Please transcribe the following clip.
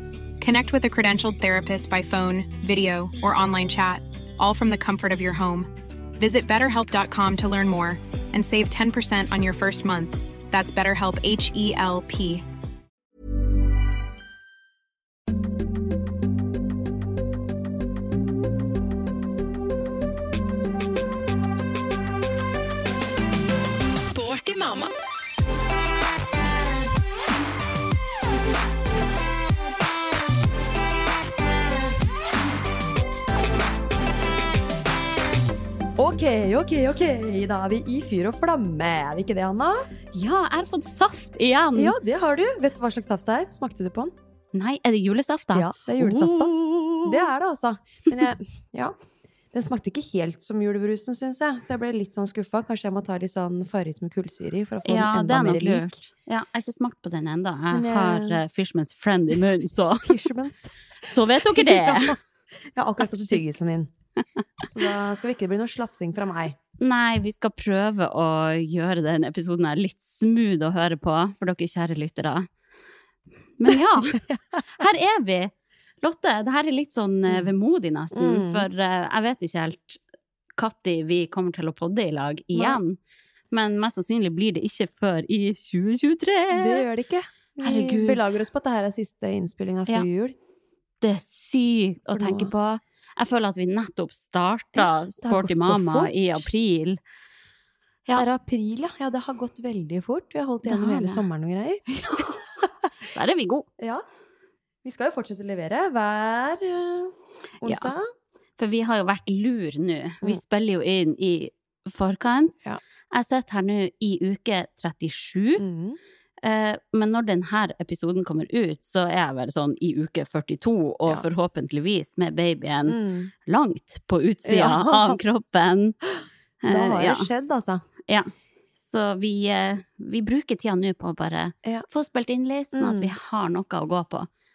Connect with a credentialed therapist by phone, video, or online chat, all from the comfort of your home. Visit betterhelp.com to learn more and save 10% on your first month. That's BetterHelp, H E L P. Sporty mamma. Ok, ok, ok. Da er vi i fyr og flamme. Er vi ikke det, Hanna? Ja, jeg har fått saft igjen! Ja, det har du. Vet du hva slags saft det er? Smakte du på den? Nei, er det julesaft, da? Ja, det er julesaft, da. Oh. Det er det, altså. Men jeg Ja. Den smakte ikke helt som julebrusen, syns jeg. Så jeg ble litt sånn skuffa. Kanskje jeg må ta litt sånn Farris med kullsyre i for å få ja, den det enda er mer nok lik. lurt. Ja, jeg har ikke smakt på den ennå. Men Jeg jeg- har eh, Fishman's Friend i munnen, så Fishermans. Så vet dere det! Ja. Jeg har akkurat tatt ut tyggisen min. Så da skal det ikke bli noe slafsing fra meg. Nei, vi skal prøve å gjøre den episoden her litt smooth å høre på, for dere kjære lyttere. Men ja, her er vi! Lotte, det her er litt sånn eh, vemodig nesten, Mm. for eh, jeg vet ikke helt når vi kommer til å podde i lag igjen. Men mest sannsynlig blir det ikke før i 2023. Det gjør det ikke. Vi Eh. Herregud. belager oss på at det her er siste innspillinga før Ja. jul. Det er sykt å For tenke nå- på. Jeg føler at vi nettopp starta Ja, det har gått Sporty så Mama fort. i april. Ja. Det er april, ja. ja. Det har gått veldig fort. Vi har holdt Det gjennom har hele det. sommeren og greier. Der er vi gode. Ja. Vi skal jo fortsette å levere hver eh, onsdag. For vi har jo vært lur nå. Vi Mm. spiller jo inn i forkant. Ja. Jeg sitter her nå i uke 37, Mm. eh, men når denne episoden kommer ut, så er jeg vel sånn i uke 42, og Ja. forhåpentligvis med babyen Mm. langt på utsida Ja. av kroppen. Da Eh, har ja. det skjedd, altså. Så vi, eh, vi bruker tida nå på å bare Ja. få spilt inn litt, sånn at Mm. vi har noe å gå på.